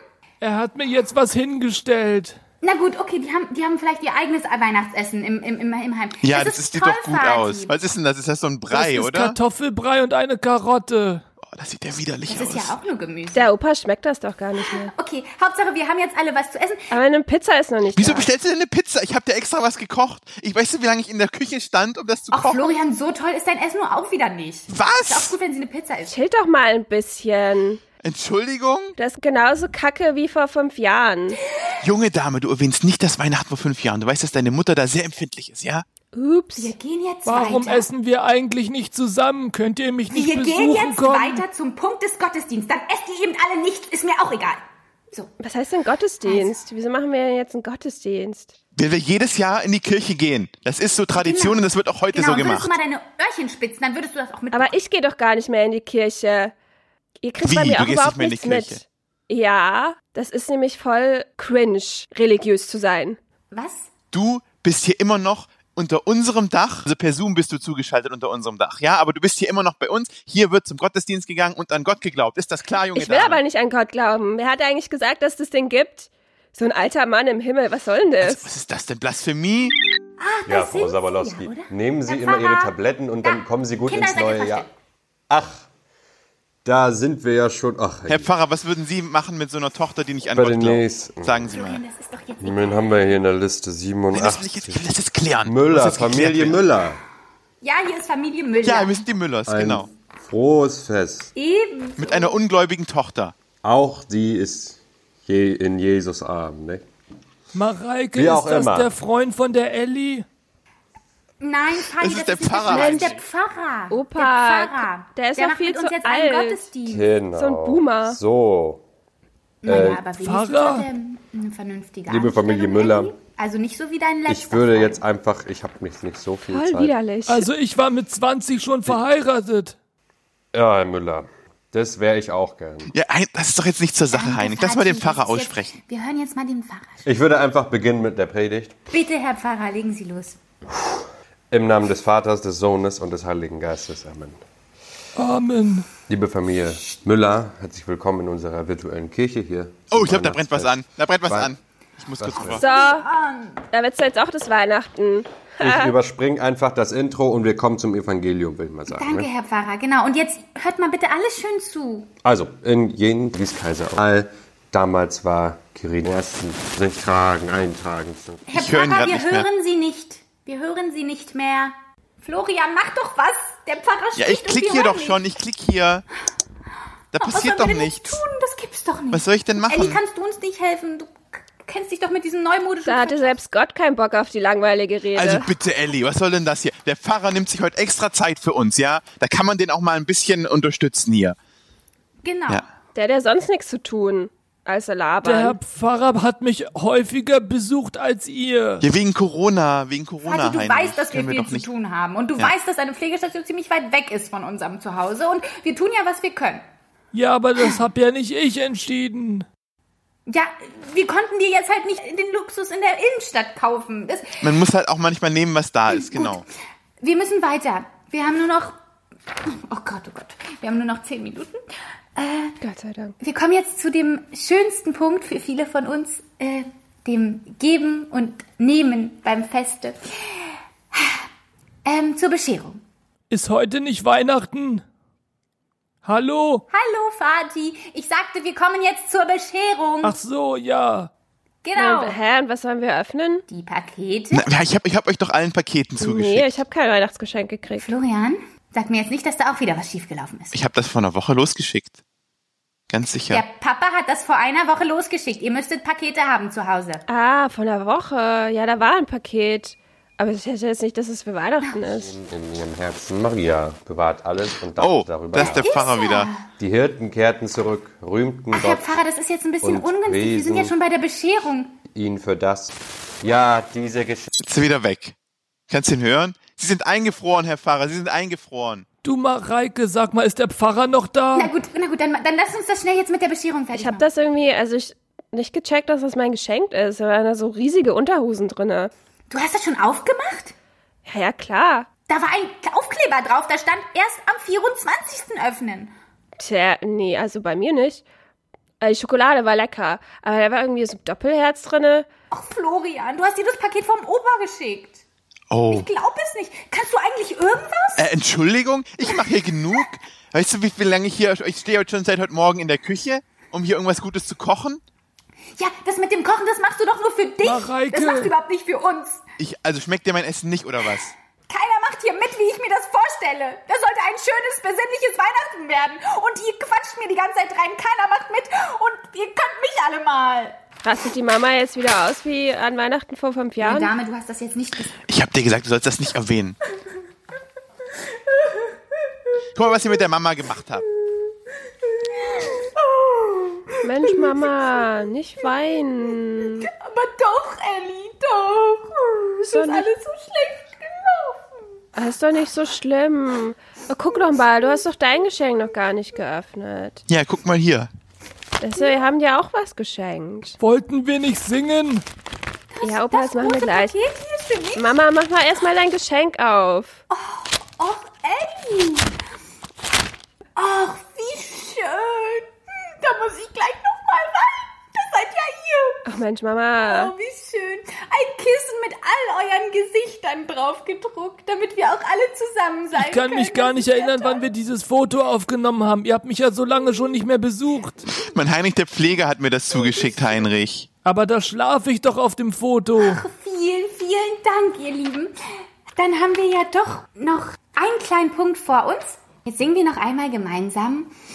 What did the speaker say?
Er hat mir jetzt was hingestellt. Na gut, okay, die haben, die haben vielleicht ihr eigenes Weihnachtsessen im, im, im, im Heim. Ja, das, sieht toll, doch gut Vati. aus. Was ist denn das? Ist das so ein Das Brei, ist oder? Kartoffelbrei und eine Karotte. Oh, Das sieht ja widerlich Das aus. ist ja auch nur Gemüse. Der Opa schmeckt das doch gar nicht mehr. Okay, Hauptsache, wir haben jetzt alle was zu essen. Aber eine Pizza ist noch nicht Wieso da. bestellst du denn eine Pizza? Ich habe dir extra was gekocht. Ich weiß nicht, wie lange ich in der Küche stand, um das zu Ach, kochen. Florian, so toll ist dein Essen nur auch wieder nicht. Ist auch Was? gut, wenn sie eine Pizza isst. Chill doch mal ein bisschen. Entschuldigung? Das ist genauso kacke wie vor fünf Jahren. Junge Dame, du erwähnst nicht das Weihnachten vor fünf Jahren. Du weißt, dass deine Mutter da sehr empfindlich ist, ja? Ups. Wir gehen jetzt Warum weiter. essen wir eigentlich nicht zusammen? Könnt ihr mich nicht wir besuchen gehen jetzt kommen? weiter zum Punkt des Gottesdienstes. Dann esst ihr eben alle nichts, ist mir auch egal. So, Was heißt denn Gottesdienst? Also Wieso machen wir denn jetzt einen Gottesdienst? Wenn wir jedes Jahr in die Kirche gehen. Das ist so Tradition und das wird auch heute genau, so und würdest gemacht. du mal deine Öhrchen spitzen, dann würdest du das auch mit. Aber ich gehe doch gar nicht mehr in die Kirche. Ihr kriegt Wie? bei mir Du auch gehst überhaupt nicht mehr in die nichts mit. Ja, das ist nämlich voll cringe, religiös zu sein. was? Du bist hier immer noch unter unserem Dach. Also per Zoom bist du zugeschaltet unter unserem Dach, ja? Aber du bist hier immer noch bei uns. Hier wird zum Gottesdienst gegangen und an Gott geglaubt. Ist das klar, Junge Ich will Dame? aber nicht an Gott glauben. Wer hat eigentlich gesagt, dass das Ding gibt? So ein alter Mann im Himmel, was soll denn das? Was ist das denn? Blasphemie? Ja, das Frau sind Sie Sabalowski, ja, oder? nehmen Sie Herr immer Ihre Pfarrer. Tabletten und Da. dann kommen Sie gut Kinder, ins seid ihr neue Jahr. verstanden? Ach, da sind wir ja schon. Ach, Herr Pfarrer, was würden Sie machen mit so einer Tochter, die nicht an Bei Gott den glaubt? nächsten. Sagen Sie mal. Florian, das ist doch jetzt. wen haben wir hier in der Liste? Nein, das will ich, jetzt, 87. ich will das jetzt klären. Das Müller, muss jetzt geklärt Familie werden. Müller. Ja, hier ist Familie Müller. Ja, wir sind die Müllers, Ein genau. frohes Fest. Eben. Mit einer ungläubigen Tochter. Auch die ist je in Jesus Arm, ne? Mareike, Wie ist auch das immer. der Freund von der Ellie? Nein, Fanny, Es ist das der ist nicht Pfarrer Das ist der eigentlich. Pfarrer. Opa, der Pfarrer. der ist der noch macht viel mit uns zu jetzt alt. einen Gottesdienst. Genau. So ein Boomer. So. Naja, aber wenigstens Pfarrer. hat er eine vernünftige Liebe Familie Anstellung, Müller. Elli. Also nicht so wie dein letzter Ich würde Freund. jetzt einfach, ich habe mich nicht so viel Voll halt. Zeit. widerlich. Also ich war mit 20 schon verheiratet. Ja, Herr Müller, das wäre ich auch gern. Ja, Hein- das ist doch jetzt nicht zur Sache, Heinrich. Lass mal den Pfarrer aussprechen. Wir hören jetzt mal den Pfarrer. Ich würde einfach beginnen mit der Predigt. Bitte, Herr Pfarrer, legen Sie los. Im Namen des Vaters, des Sohnes und des Heiligen Geistes. Amen. Amen. Liebe Familie Müller, herzlich willkommen in unserer virtuellen Kirche hier. Oh, ich glaube, da brennt was an. Da brennt was Wa- an. Ich muss kurz rüber. so, da wird's jetzt auch das Weihnachten. Ich überspringe einfach das Intro und wir kommen zum Evangelium, will ich mal sagen. Danke, Ne? Herr Pfarrer. Genau. Und jetzt hört mal bitte alles schön zu. Also, in Jenen wies Kaiser auf. Damals war Kirin ersten sich tragen, eintragen. Herr Ich höre ihn Pfarrer, grad wir nicht mehr. hören Sie nicht. Wir hören Sie nicht mehr. Florian, mach doch was. Der Pfarrer Ja, spricht ich und klick wir hier hören doch nicht. schon. Ich klick hier. Da Was sollen passiert wir doch denn jetzt nichts. Tun? Das gibt's doch nicht. Was soll ich denn machen? Elli, kannst du uns nicht helfen? Du k- kennst dich doch mit diesem neumodischen... Da hatte selbst Gott keinen Bock auf die langweilige Rede. Also bitte, Elli, was soll denn das hier? Der Pfarrer nimmt sich heute extra Zeit für uns, ja? Da kann man den auch mal ein bisschen unterstützen hier. genau. Ja. der hat ja sonst nichts zu tun, als er labern. Der Herr Pfarrer hat mich häufiger besucht als ihr. Ja, wegen Corona, wegen Corona, Vati, du Heinrich. weißt, dass wir Können viel doch zu nicht- tun haben. Und du weißt, dass eine Pflegestation ziemlich weit weg ist von unserem Zuhause. Und wir tun ja, was wir können. Ja, aber das hab ja nicht ich entschieden. Ja, wir konnten dir jetzt halt nicht den Luxus in der Innenstadt kaufen. Das, Man muss halt auch manchmal nehmen, was da ist, genau. wir müssen weiter. Wir haben nur noch. Oh Gott, oh Gott. Wir haben nur noch zehn Minuten. Gott sei Dank. Wir kommen jetzt zu dem schönsten Punkt für viele von uns, äh, dem Geben und Nehmen beim Feste. Ähm, zur Bescherung. Ist heute nicht Weihnachten? Hallo? Hallo, Fati. Ich sagte, wir kommen jetzt zur Bescherung. Ach so, ja. genau. äh, Hä, und was sollen wir öffnen? Die Pakete. Na, ja, ich habe ich hab euch doch allen Paketen zugeschickt. Nee, ich habe kein Weihnachtsgeschenk gekriegt. Florian, sag mir jetzt nicht, dass da auch wieder was schiefgelaufen ist. Ich habe das vor einer Woche losgeschickt. Ganz sicher. Der Papa hat das vor einer Woche losgeschickt. Ihr müsstet Pakete haben zu Hause. Ah, von der Woche. Ja, da war ein Paket. Aber ich hätte jetzt nicht, dass es für Weihnachten ist. In ihrem Herzen Maria bewahrt alles und dachte Oh, darüber da ist der nach. Pfarrer wieder. Die Hirten kehrten zurück, rühmten Ach, Herr Gott, Pfarrer, das ist jetzt ein bisschen und ungünstig. Wir sind Wesen. ja schon bei der Bescherung. ihn für das. Ja, diese Geschichte. Jetzt ist er wieder weg. Kannst du ihn hören? Sie sind eingefroren, Herr Pfarrer, Sie sind eingefroren. Du Mareike, sag mal, ist der Pfarrer noch da? Na gut, na gut, dann, dann lass uns das schnell jetzt mit der Bescherung fertig Ich habe machen. das irgendwie, also ich nicht gecheckt, dass das mein Geschenk ist. Da waren da so riesige Unterhosen drinne. Du hast das schon aufgemacht? Ja, ja, klar. Da war ein Aufkleber drauf, da stand erst am 24. öffnen. Tja, nee, also bei mir nicht. Äh, Die Schokolade war lecker, aber da war irgendwie so ein Doppelherz drinne. Och, Florian, du hast dir das Paket vom Opa geschickt. Oh. Glaub es nicht. Kannst du eigentlich irgendwas? Äh, Entschuldigung, ich mache hier genug. Weißt du, wie viel lange ich hier, ich stehe heute schon seit heute Morgen in der Küche, um hier irgendwas Gutes zu kochen? Ja, das mit dem Kochen, das machst du doch nur für dich. Mareike. Das machst du überhaupt nicht für uns. Ich, also schmeckt dir mein Essen nicht oder was? Keiner macht hier mit, wie ich mir das vorstelle. Das sollte ein schönes, besinnliches Weihnachten werden. Und ihr quatscht mir die ganze Zeit rein. Keiner macht mit und ihr könnt mich alle mal. Rastet die Mama jetzt wieder aus wie an Weihnachten vor fünf Jahren? Dame, du hast das jetzt nicht gesagt. Ich hab dir gesagt, du sollst das nicht erwähnen. Guck mal, was ihr mit der Mama gemacht habt. Mensch, Mama, nicht weinen. Aber doch, Ellie, doch. Es doch ist nicht- alles so schlecht gelaufen. Das Ah, ist doch nicht so schlimm. Oh, guck doch mal, du hast doch dein Geschenk noch gar nicht geöffnet. Ja, guck mal hier. Das, wir haben dir auch was geschenkt. Wollten wir nicht singen? Ja, Opa, das machen wir große gleich. Paket hier ist für mich. Mama, mach mal erstmal dein Geschenk auf. Och, Elli. Ach, wie schön. Hm, Da muss ich gleich nochmal rein. Das seid ja ihr. Ach Mensch, Mama. Oh, wie schön. Ein Kissen mit all euren Gesichtern drauf gedruckt, damit wir auch alle zusammen sein Ich kann können. mich gar nicht erinnern, wann wir dieses Foto aufgenommen haben. Ihr habt mich ja so lange schon nicht mehr besucht. Mein Heinrich der Pfleger hat mir das zugeschickt, Heinrich. Aber da schlafe ich doch auf dem Foto. Vielen, vielen Dank, ihr Lieben. Dann haben wir ja doch noch einen kleinen Punkt vor uns. Jetzt singen wir noch einmal gemeinsam